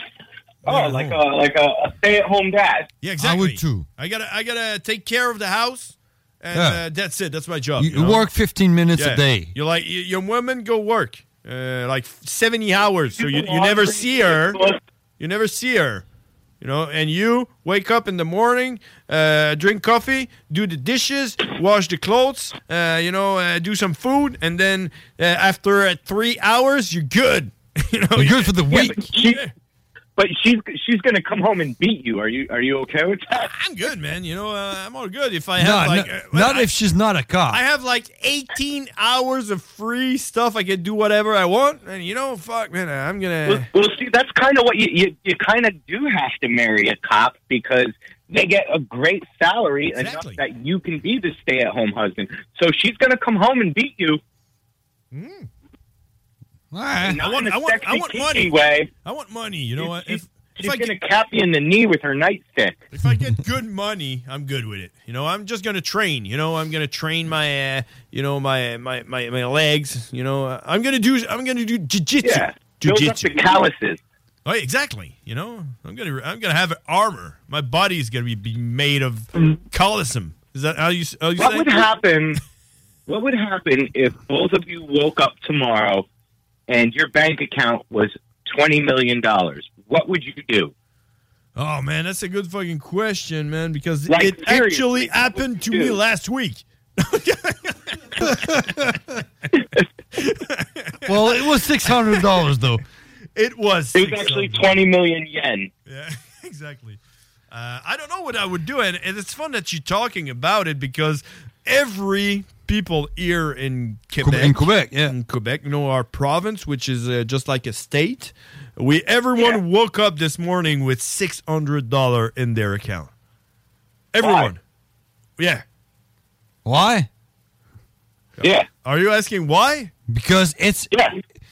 Oh, like a like a, a stay at home dad. Yeah, exactly. I would too. I gotta I gotta take care of the house, and Yeah. uh, that's it. That's my job. You- you know? work 15 minutes Yeah. a day. You're like y- your women go work uh, like seventy hours, so you, you never see her. You never see her. You know, and you wake up in the morning, uh, drink coffee, do the dishes, wash the clothes, uh, you know, uh, do some food, and then uh, after uh, three hours, you're good. you know, you're good for the Yeah, but, she, but she's she's gonna come home and beat you. Are you are you okay with that? I'm good, man. You know, uh, I'm all good. If I No, have like, no- uh, not if she's not a cop. I have like 18 hours of free stuff. I can do whatever I want, and you know, fuck, man, I'm Well, gonna. well, see, that's kind of what you you, you kind of do have to marry a cop because they get a great salary enough that you can be the stay at home husband. So she's gonna come home and beat you. Hmm. I Not want, in a I want, I sexy, want kinky money. Way. I want money. You know what? If, if She's I gonna get cap you in the knee with her nightstick. if I get good money, I'm good with it. You know, I'm just gonna train. You know, I'm gonna train my, uh, you know, my my my my legs. You know, uh, I'm gonna do I'm gonna do jujitsu. Yeah. Build up the calluses. Oh, yeah, exactly. You know, I'm gonna I'm gonna have armor. My body's gonna be, be made of colosseum. Is that how you? s- How you Mm. What say? would happen? What would happen if both of you woke up tomorrow and your bank account was twenty million dollars? What would you do? Oh man, that's a good fucking question, man, because Like, it seriously, actually what would happened to you me do? last week. Well, it was $600, though. It was. It was actually twenty million yen. Yeah, exactly. Uh, I don't know what I would do, and, and it's fun that you're talking about it because every people here in Quebec, in Quebec, yeah, in Quebec, you know, our province, which is uh, just like a state, we everyone woke up this morning with six hundred dollar in their account. Everyone, yeah. Why? Yeah. Are you asking why? Because it's